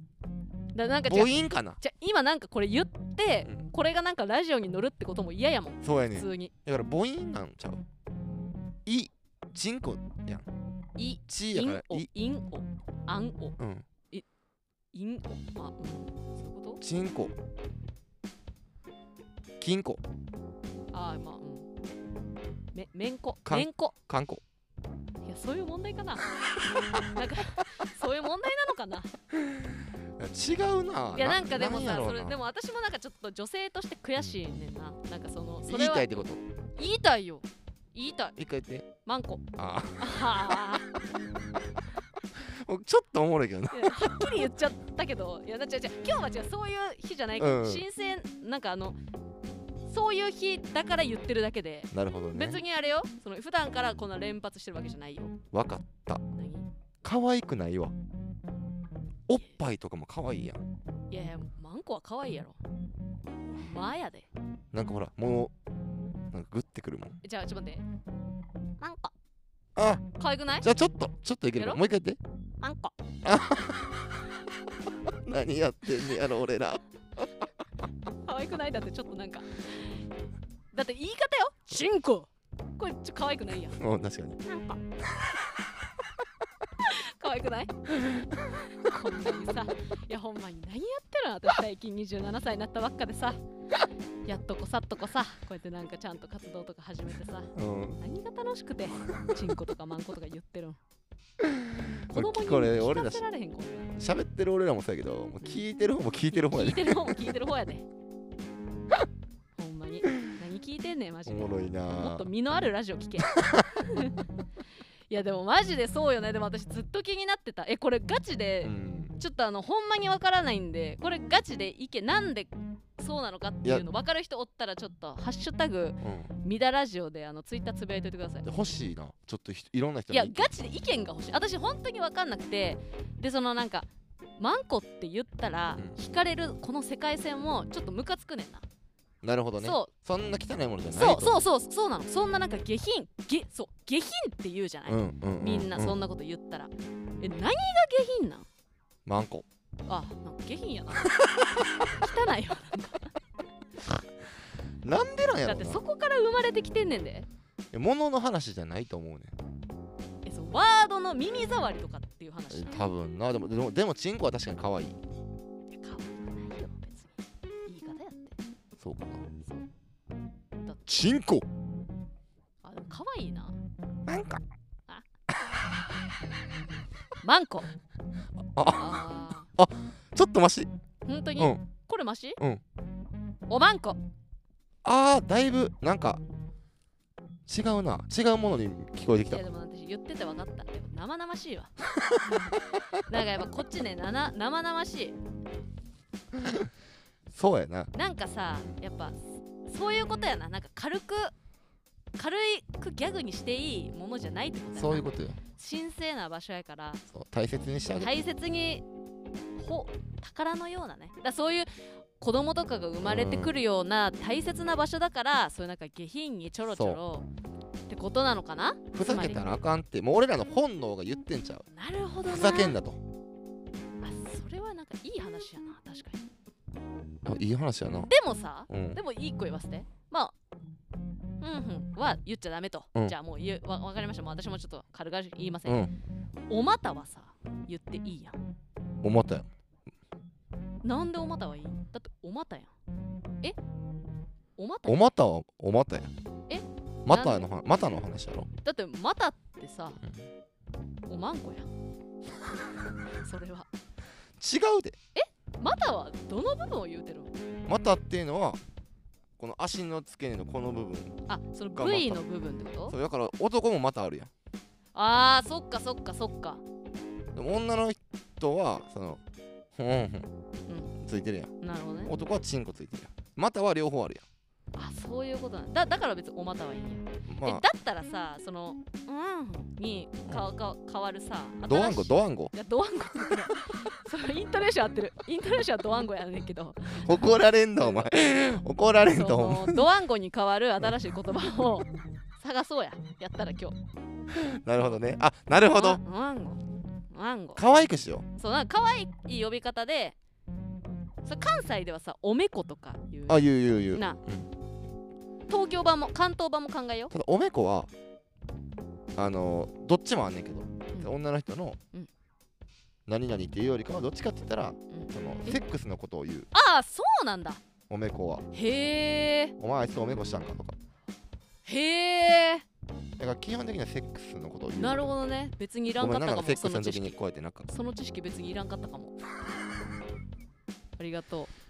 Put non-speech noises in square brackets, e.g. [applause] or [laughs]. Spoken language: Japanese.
だなんかじ母ゃ音かなじゃ今なんかこれ言って、うんこれがなんかラジオに乗るってことも嫌やもんそうやね普んだ通に。から母音なんちゃういチンコやんいちイやンからオいインオアンオうんインオあうんそういうこチンコ金庫とあーまあうん。めめんこかんめんこ観光いやそういう問題か [laughs] な。なんかそういう問題なのかな。違うないやなんかでもやさろうそなれでも私もなんかちょっと女性として悔しいねんな。なんかそのそ言れいはたいってこと言いたいよ。言いたい一回言ってマンコ。ああーあちょっとおもろいけどないやはっきり言っちゃったけど、いや、だ違う違う、今日は違う、そういう日じゃないから、うん新鮮、なんかあの、そういう日だから言ってるだけで、なるほどね別にあれよ、その普段からこんな連発してるわけじゃないよ。わかっ何可愛くないわおっぱいとかも可愛いやんいやいや、マンコは可愛いやろ。マやで。なんかほらもうなんかグッてくるもんじゃあ、ちょっと待って。マンコ、あ可愛くないじゃあちょっとちょっといけやるかろもう一回言ってマンコ。何やってんねやろ俺ら [laughs] 可愛くないだって、ちょっとなんか。だって言い方よ、チンコ。これ、ちょっと可愛くないやん。うん確かになんか [laughs] 可愛くないこんなにさいやほんまに何やってるの私最近27歳になったばっかでさやっとこさっとこさこうやってなんかちゃんと活動とか始めてさうん何が楽しくてチンコとかマンコとか言ってるの子供にこれ俺聞らかしせられへんこん喋ってる俺らもそうやけどもう聞いてる方も聞いてる方なやん聞いでてる方も聞いてる方やでほんまに何聞いてんねんマジおでもろいなもっと身のあるラジオ聞け。 [laughs] いやでもマジでそうよねでも私ずっと気になってたえこれガチで、うんちょっとあのほんまにわからないんでこれガチでいけなんでそうなのかっていうの分かる人おったらちょっと「ハッシュタグうんみだラジオ」であのツイッターつぶやいといてください欲しいなちょっとひいろんな人いやの意見ガチで意見が欲しい私本当に分かんなくてでそのなんかマンコって言ったらうん惹かれるこの世界線もちょっとムカつくねんな、なるほどねそそんな汚いものじゃうなそいうとそうそうそうなのそんななんか下品下そう下品って言うじゃない、うんうんうみんなそんななこと言ったら、え何が下品なんマンコあなんか下品やな [laughs] 汚いよなんでなんやだっろてなそこから生まれてきてんねんでえ物の話じゃないと思うねえそうワードの耳障りとかっていう話ん多分なでもでもでもチンコは確かに可愛いいや可愛くないよ別に言い方やってそうかなだってチンコあでも可愛いなマンコマンコああちょっとマシー本当に、うんこれマシ、うんおマンコあーだいぶなんか違うな違うものに聞こえてきいたやでも私言ってて分かったでも生々しいわなんかやっぱこっちねなな生々しいそうやななんかさやっぱそういうことやななんか軽く軽くギャグにしていいものじゃないってことやなそういうことよ神聖な場所やからそう大切にしてあげる大切にほ宝のようなねだそういう子供とかが生まれてくるような大切な場所だから、そういうなんか下品にちょろちょろってことなのかなふざけたつらまあかんってもう俺らの本能が言ってんちゃうりなるほどなふざけんなとあそれはなんかいい話やな確かにあいい話やなでもさうんでもいい個言わせてまあうんうんは言っちゃダメと、うんじゃあもう言うわわかりましたもう私もちょっと軽々しく言いません、うんおまたはさ言っていいやん思ったよなんでおまたはいいだっておまたやんえおまたおまたはおまたやえまたの話またの話やろだってまたってさ、おまんこやん [laughs] それは違うでまたはどの部分を言うてるのまたっていうのはこの足の付け根のこの部分あそのがまた部位の部分ってことそうだから男もまたあるやんあーそっかそっかそっかでも女の人はそのふんふんついてるやんなるほどね男はチンコついてるやんまたは両方あるあそういうことなんだだから別におまたはいいやんやんえまだったらさその「うん」にかか変わるさあドワンゴドドワンゴいやドワンゴって言ってない [laughs] そのイントネーション合ってるイントネーションはドワンゴやねんけど怒られんだ [laughs] お前怒られんそだお前のドワンゴに変わる新しい言葉を探そうややったら今日なるほどねあなるほドどワンゴドワンゴ可愛くしよそうなんか可愛い呼び方でそれ関西ではさおめことかいううあ言う言う言うな東京版も関東版も考えよただおめこはあのーどっちもあんねんけど、うん女の人の、うん何々っていうよりかはどっちかって言ったらう、うんそのえセックスのことを言うああそうなんだおめこはへえお前あいつとおめこしたんかとかへえだから基本的にはセックスのことを言うなるほどね別にいらごんかめっんなたかなもんかセッそクスのの知時に識こうやってなんかその知識別にいらんかったかもありがと